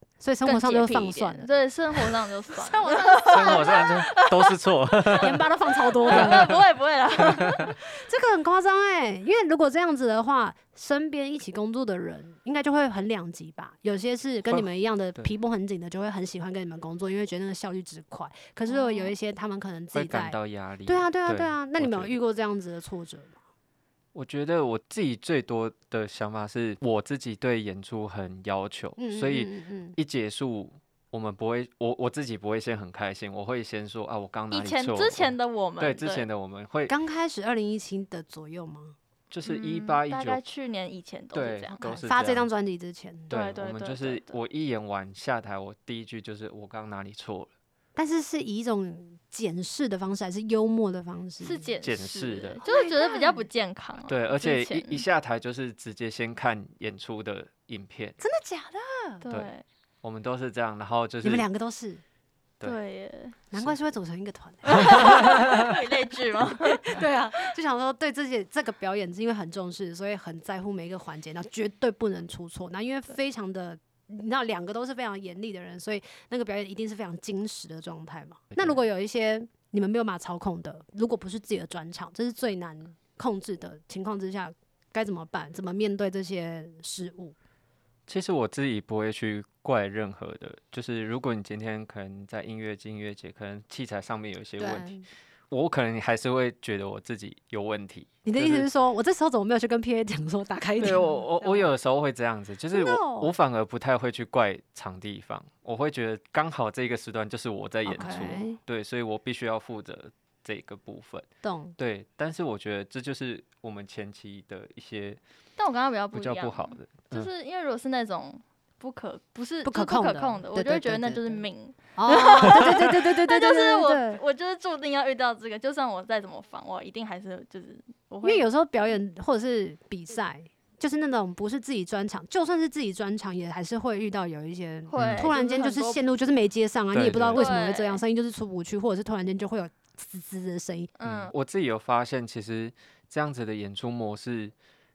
所以生更活上洁就癖放一算点了，对，生活上就算生了。活 上生活 上就都是错。盐巴都放超多 的，呃不会不会啦，这个很夸张哎。因为如果这样子的话，身边一起工作的人应该就会很两极吧。有些是跟你会们一样的对皮绷很紧的，就会很喜欢跟你们工作，因为觉得那个效率值快。可是如果有一些他们可能自会己在感，到压力。对啊对啊对啊。那你我们有觉遇过这样子的挫折吗？我觉得我自己最多的想法是我自己对演出很要求，嗯，所以嗯嗯嗯一结束，我们不会，我我自己不会先很开心，我会先说啊，我刚哪以里前错之了前的我们，对之前的我们会嗯刚开始二零一七的左右吗？就是一嗯八一大九概去年以前都是对这样。都是发这这样张专辑之前，对对我们对就对是对我一演完下台，我第一句就是我刚哪里错了，但是是以一种检视的方式，还是幽默的方式？是检检视视的欸 Oh 就是 my 觉得比较不 God 健康啊。对，而之且前一一下台就是直接先看演出的影片，真的假的？对我们都是这样，然后就是你们两个都是，对对 耶，难是怪是会组成一个团。以类 聚吗？对啊，就想说对自己这个表演是因为很重视，所以很在乎每一个环节，然后绝对不能出错。那因为非常的。你知道两个都是非常严厉的人，所以那个表演一定是非常矜持的状态嘛。那如果有一些你们没有办法操控的，如果不是自己的专场，这是最难控制的情况之下，该怎么办？怎么面对这些失误？其实我自己不会去怪任何的，就是如果你今天可能在音乐音乐节，可能器材上面有一些问题，对，我可能还是会觉得我自己有问题。你的就意思是是说，我这时候怎么没有去跟 PA 讲说打开一点？对我我这样我有时候会这样子，就是啊真的我、哦我反而不太会去怪场地方，我会觉得刚好这个时段就是我在演出 OK 对，所以我必须要负责这个部分。懂对，但是我觉得这就是我们前期的一些但我刚刚比较不比一较样，不好的，就嗯是因为如果是那种不可不是不就是可控不的可控的，我对就对会觉得对那对就是对命，哦，对对对对对对，那就对是对对我我就是注定要遇到这个，就算我再怎么防，我一定还是就是我因为会有时候表演或者是比赛，就是那种不是自己专场，就算是自己专场，也还是会遇到有一些会嗯突然间就很是多线路就是没接上啊，你对也不知道对为什么会这样，对声音就是出不去，或者是突然间就会有滋滋的声音。嗯嗯，我自己有发现，其实这样子的演出模式，